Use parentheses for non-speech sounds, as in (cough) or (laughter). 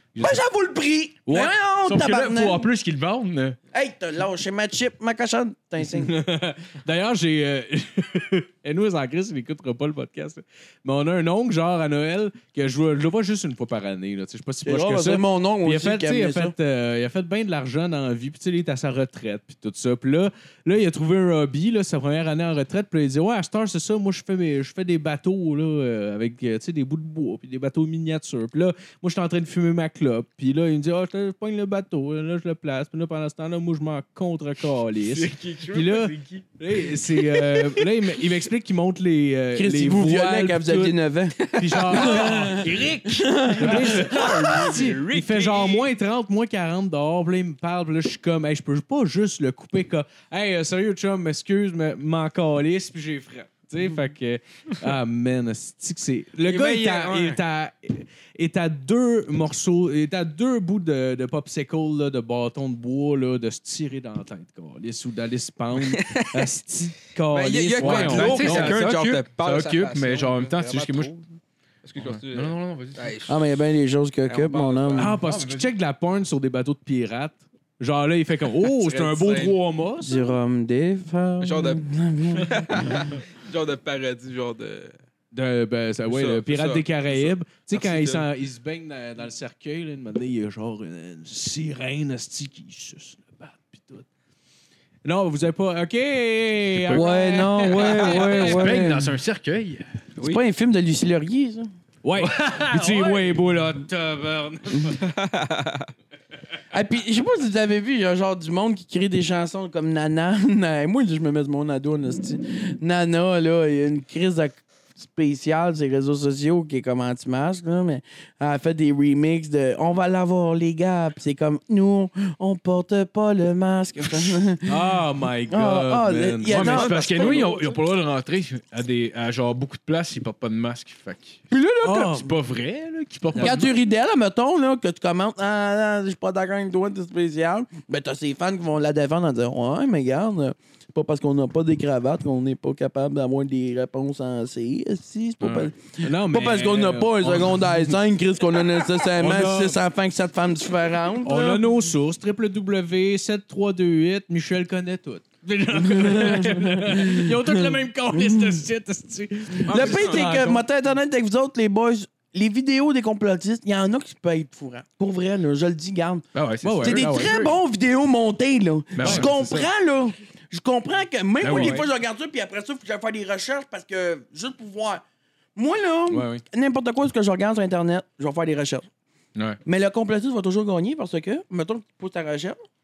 Moi, Ben, j'avoue le prix! Ouais. Voyons, Sauf que là, tabarnak! faut en plus qu'il le vende. là. Hey, t'as lâché ma chip, ma cochonne. T'as un (laughs) signe. D'ailleurs, j'ai. Euh... (laughs) Anyways, en crise, il n'écoutera pas le podcast. là. Mais on a un oncle, genre à Noël, que je vois- je le vois juste une fois par année. là. Tu sais, Je sais pas si proche que ça. C'est mon nom Puis il aussi a fait, qui tu a sais, il a amené ça. fait, euh, il a fait bien de l'argent dans la vie, puis tu sais, il est à sa retraite, puis tout ça. Puis là, là, il a trouvé un hobby, là, sa première année en retraite, puis là, il dit Ouais, à cette heure, c'est ça, moi, je fais, mes- je fais des bateaux, là, euh, avec, euh, tu sais, des bouts de bois, puis des bateaux miniatures. Puis là, moi, je suis en train de fumer ma clope. Puis là, il me dit Ah, je te- je pogne le bateau, là, je le place. Puis là, pendant ce temps-là, moi, je m'en contre-calisse. C'est qui, Puis là- c'est qui? Là, c'est, euh, là, il me- il m'explique qu'il monte les, euh, Chris, les il vous voiles, violait quand vous puis tout. aviez 9 ans. (laughs) Puis genre, (laughs) Rick! Ah, il fait genre moins 30, moins 40 dehors. Puis là, il me parle. Puis là, je suis comme, hey, je peux pas juste le couper comme, hey, euh, sérieux, chum, m'excuse, mais m'en calisse. Puis j'ai frappe. Tu sais, (laughs) fait que. Ah, man, c'est que c'est. Le Il gars va y- est à, ouais. est, à, est à deux morceaux, est à deux bouts de, de popsicle, là, de bâton de bois, là, de se tirer dans la tête, calisse, ou d'aller se (laughs) pendre. Asti, Ben, calisse. Il y a- il y a quoi ouais, de on- Ben, gros tu sais, quand ça- quelqu'un ça genre te occupe, parle ça sa occupe, façon, mais genre, en même temps, c'est juste que moi, vraiment trop. Excuse-moi, Ouais. tu- Non, non, non, vas-y. Hey, je- Ah, mais il y a bien des choses que occupe, mon mon homme. homme. Ah, parce Ah, qu'il mais- check de la porn sur des bateaux de pirates. Genre là, il fait comme (laughs) Oh, c'est un beau Serait trois mâts. ça. Du rhum des femmes. Genre de- Genre de paradis, genre de. Ah, De, ben, ça, ouais, C'est ça, le pirate c'est ça, Ah, des Caraïbes. Tu sais, quand Merci il, de- s'en- il se baigne dans, dans le cercueil, là, une matinée, il y a genre une, une sirène hostie qui suce le bat, pis tout. Non, vous avez pas. OK! Ah Ouais, non, ouais, (laughs) ouais, Il se baigne ouais. dans un cercueil. (laughs) C'est pas un film de Lucie Laurier, ça. Ouais! Ah, Pis tu es ouais, beau, là, taverne. Ah, puis, je sais pas si vous avez vu, il y a genre du monde qui crée des chansons comme Nana. (laughs) Hey, Moi, je me mets de mon ado, en hostie. Nana, là, il y a une crise de- spéciale sur les réseaux sociaux qui est comme anti-masque, là, mais elle fait des remixes de On va l'avoir, les gars. Puis c'est comme Nous, on porte pas le masque. Oh my god! Ah, ah, man. il y a- Ouais, mais non, c'est parce c'est que pas nous, ils drôle, ont ils ont pas le droit de rentrer à, des, à genre beaucoup de places, ils portent pas de masque. Fait que- puis là, là, Ah. C'est pas vrai, là, qu'ils portent pas Quand de masque. tu ris d'elle, mettons, là, que tu commentes, ah, non, je suis pas d'accord avec toi, t'es spécial, ben, t'as ces fans qui vont la défendre en disant, ouais, mais regarde, euh, c'est pas parce qu'on n'a pas des cravates qu'on n'est pas capable d'avoir des réponses sensées. Si, c'est pas, parce- Hmm. Non, pas mais- euh, parce qu'on n'a pas un on- secondaire 5, Chris, qu'on a (laughs) On nécessairement a- 6 enfants que 7 femmes différentes. On là. a nos sources. www.7328, Michel connaît tout. Ils ont tous le (laughs) même liste de sites. Le pire, c'est que, moi, t'es honnête avec vous autres, les boys, les vidéos des complotistes, il y en a qui peuvent être fourrants. Pour vrai, là, je le dis, garde. Ah ouais, c'est Ouais, ça. C'est des ah ouais. très bons vidéos montées, là. Ben je ouais, comprends, c'est là. Je comprends que même Ben moi, oui, des ouais. fois, je regarde ça, puis après ça, il faut que j'aille faire des recherches parce que juste pour voir. Moi, là, Ouais, ouais. n'importe quoi ce que je regarde sur Internet, je vais faire des recherches. Ouais. Mais le complotiste va toujours gagner parce que, mettons que tu poses ta recherche,